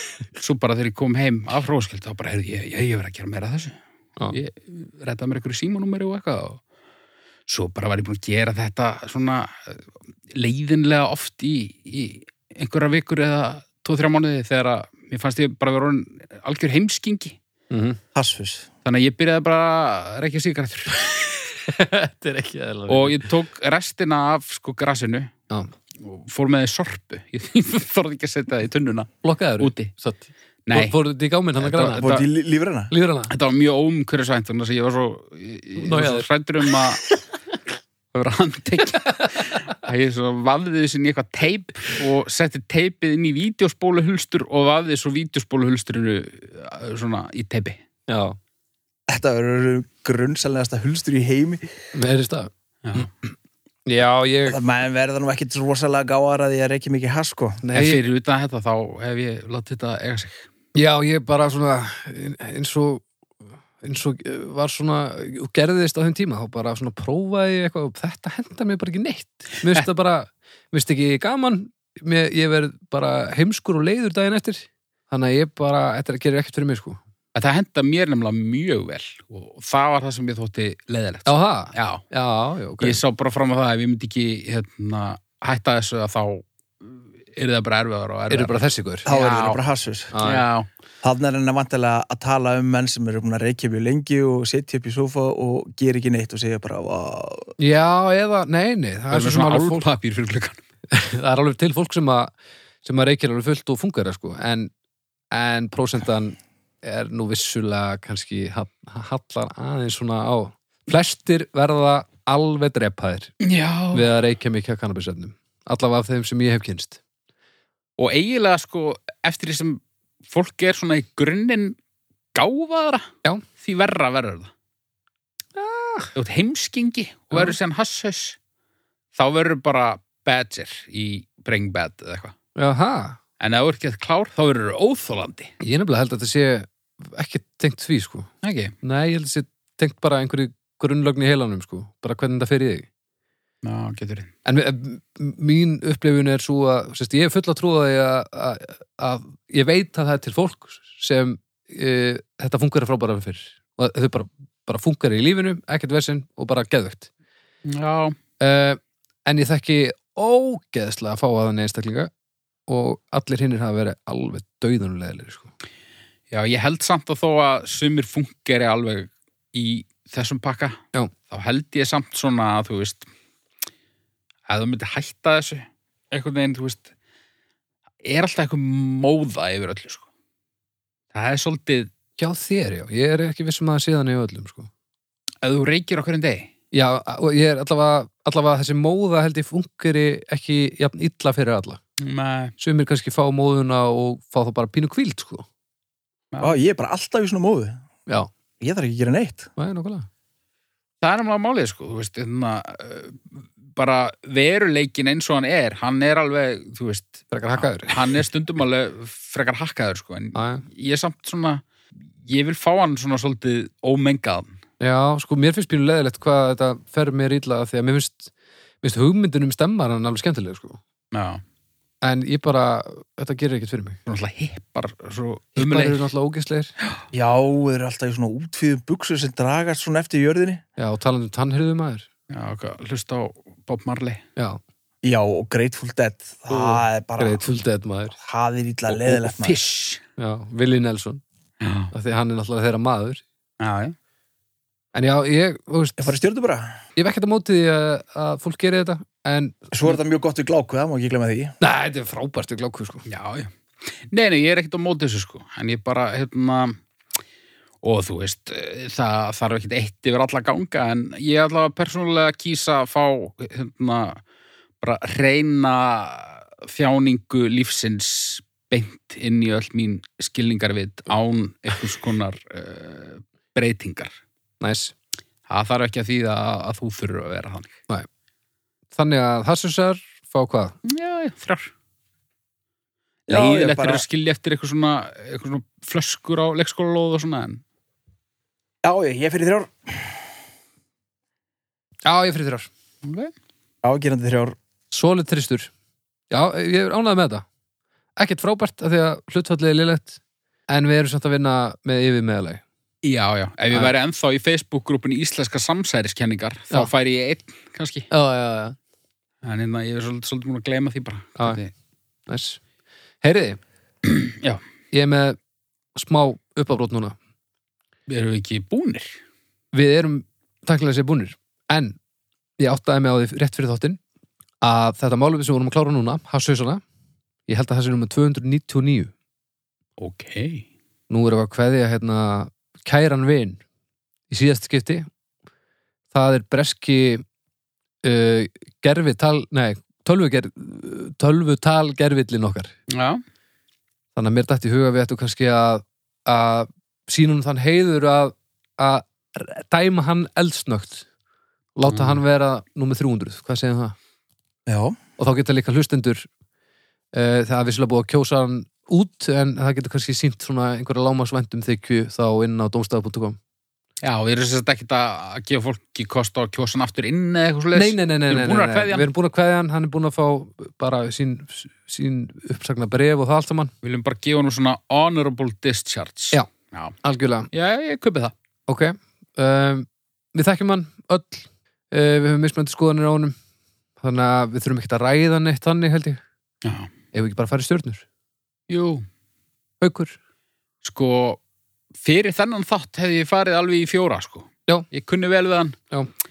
Svo bara þegar ég kom heim af hróaskjöldu þá bara, heyrðu, ég, ég, ég verið að gera meira af þessu Já. Ég rettaði mér einhverju símanúmeri og eitthvað og svo bara var ég búin að gera þetta svona eh, leiðinlega oft í, í einhverja vikur eða tvo-þrjá mánuði þegar að mér fannst ég bara vera orðin algjör heimskingi Mm Mhm. -hmm. Hassfus. þannig að ég byrjaði bara að reykja sigrættur Þetta er ekki aðeins. og ég tók restina af sko grasinu Já. og fór með því sorpu ég þorði ekki að setja það í tunnuna Lokkaður. úti, Satt. nei, Fóruðu þetta í gáminn hann að Þetta- græna? Búið til lí- lífræna. Lífrana? þetta var mjög óumhverfisvænt þannig að ég var svo, ég- ég var svo Nójaður. hræddur um að að vera handtekið að ég svo vafði þessi inn í eitthvað teip og setti teipið inn í vídeospóluhulstur og vafði svo vídeospóluhulsturinu eh, svona í teipi Já. Þetta eru grunnsalegasta hulstur í heimi. Meðri stað. Já. Já, ég... Það menn verða nú ekkit rosalega gáðar að ég reykja mikið hass, sko. Nei, en fyrir utan þetta þá hef ég látið þetta eiga sig Já, ég bara svona eins og eins og eh, var svona og gerðist á þeim tíma, þá bara svona prófaði ég eitthvað og þetta henda mér bara ekki neitt mér finnst það bara, mér finnst ekki gaman mér, ég verð bara heimskur og leiður daginn eftir, þannig að ég bara þetta gerir ekkert fyrir mig sko Já, að það henda mér nefnilega mjög vel og það var það sem ég þótti leiðilegt sko. það? já, Já, já, ok ég sá bara fram að það ef ég myndi ekki hérna, hætta þessu að þá er það bara erfiðar og eru erfiðar bara þessi ykkur þá er það Já. bara hassus Já, Já, þannig er hann vantilega að tala um menn sem eru búin að reykja mjög lengi og setja upp í sofa og gera ekki neitt og segja bara "Vá, já eða, nei, nei það það er, er svo sem svona alveg fólk, álpapír fyrir klukkan það er alveg til fólk sem að sem að reykir alveg fullt og fungar sko. en, en prósentan er nú vissulega kannski ha- hallar aðeins svona á flestir verða alveg drepaðir Já við að reykja mikið að kannabisefnum allavega af þeim sem ég hef kynst Og eiginlega sko, eftir því sem fólk er svona í grunninn gáfaðara Já. Því verra verður það ah. Þú ert heimskingi og Já. verður sem hasshaus Þá verður bara badger í bring bad eða eitthvað Jaha, En ef þú ert ekki að klár, þá verður þú óþólandi ég nefnilega held að þetta sé ekki tengt því sko Ekki? Nei, ég held að þetta sé tengt bara einhverju grunnlögn í heilanum sko, bara hvernig þetta fer í þig Já, getur þið En m- m- mín upplifun er svo að sérst, ég er full að trúa því að, að, að ég veit að það er til fólk sem e, þetta fungerir frábæra fyrir og þau bara, bara fungerir í lífinu, ekkert vesinn og bara geðvögt Já, uh, en ég þekki ógeðslega að fá að einstaklinga og allir hinnir hafa verið alveg dauðanulegilegir sko. Já, ég held samt að þó að sumir fungeri alveg í þessum pakka Já. þá held ég samt svona að þú veist að þú myndir hætta þessu einhvern veginn, þú veist er alltaf eitthvað móða yfir öllu sko. það er svolítið Já þér, já, ég er ekki vissum að það síðan í öllum sko. að þú reykir okkur en degi Já, og ég er allavega, allavega þessi móða held ég fungeri ekki jafn illa fyrir alla Nei, sumir kannski fá móðuna og fá það bara pínu kvíld sko. Vá, ég er bara alltaf í svona móðu Já, ég þarf ekki að gera neitt það er nokkulega það er náttúrulega málið sko, þú veist, hérna, eh, bara veruleikin eins og hann er hann er alveg, þú veist Frekar hakaður hann er stundum alveg frekar hakkaður sko, en Æ, ég er samt svona ég vil fá hann svona svolítið ómengaðan Já, sko, mér finnst pínu leðilegt hvað þetta fer mér illa því að mér finnst, mér finnst hugmyndunum stemmar hann alveg skemmtileg sko. já, en ég bara, þetta gerir ekkert fyrir mig svona alltaf hippar svo Hippar eru umleik náttúrulega ógeðslegir já, þeir eru alltaf í svona útfýðum buksu sem dragast svona eftir jörðinni Já, og talandi um tannhyrðu maður já, hvað, hlusta á Bob Marley Já, já, og Grateful Dead það er bara, greið tuldið maður það er illa og, leðilegt og maður Fish Já, Willi Nelson, já, af því að hann er náttúrulega þeirra maður já, já. En já, ég, þú veist, ég farið stjórnum bara ég hef ekkert á móti því að, að fólk gerir þetta en, svo er þetta mjög gott við gláku, það má ekki glemma því nei, þetta er frábært í gláku, sko já, já. Nei, nei, ég er ekkert á móti þessu sko en ég bara, hérna og þú veist, eh, það þarf ekkert eitt yfir alla ganga en ég ætla að persónulega kýsa að fá hérna, bara reyna þjáningu lífsins beint inn í öll mín skilningarvit án einhvers konar uh, breytingar Næs, það þarf ekki að þýða að, að þú þurfur að vera þannig þannig að Hassusar fá hvað? já, já, þrjár Já, ég leiðilegt bara- er að skilja eftir eitthvað svona, eitthvað svona flöskur á leikskólalóð og svona en já, ég, ég fyrir þrjár, Já, ég fyrir þrjár, okay. ágerandi þrjár solid þristur Já, ég er ánægð með þetta Ekkert frábært af því að hlutfallið er lilegt en við erum samt að vinna með yfir meðalagi Já, já, ef ég Já. væri ennþá í Facebook-grúpin Íslenska samsæriskenningar þá Já. færi ég einn, kannski Já, já, já, en hérna, ég er svolítið, svolítið múin að gleyma því bara Já. Hvernig- næs Heyriði, Já. ég er með smá uppafrót núna Erum við ekki búnir? við erum takklega sér búnir en ég áttaði mig á því rétt fyrir þáttinn að þetta málefni sem við vorum að klára núna hafsausana, ég held að það sé nummer 299 Ok nú erum við að kveðja hérna kæran vin í síðast skipti það er breski uh, gerfi tal nei, tölvu, ger, tölvu tal gerfillin okkar Já, þannig að mér dætti í huga við ættum kannski að, að sínum þann heiður að, að dæma hann eldsnögt láta Mm. hann vera númer 300, hvað segir það? já, og þá geta líka hlustendur uh, það er visslega búið að kjósa hann út en það getur kannski sínt svona einhverja lámasvendum þykju þá inn á domstaf.com já við erum sérst ekkert að að gefa fólki kost á að kjósa hann aftur inn eða eitthvað svo Nei, nei, nei, nei, Við nei, nei, erum búin að nei. kveðja hann. við erum búin að kveðja hann hann er búin að fá bara sín, sín uppsagna bref og það allt saman Við viljum bara gefa hann svona honorable discharge Já. Já, algjörlega, já ég kaupi það ok um, við þekkjum hann öll uh, við höfum mismöndi skoðanir á honum þannig að við þurfum ekkert að ræða neitt þannig held ég Já, ef við ekki bara farið stjörnur Jú, haukur, sko fyrir þennan þátt hefði ég farið alveg í fjóra sko. Já. Ég kunni vel við hann. Já.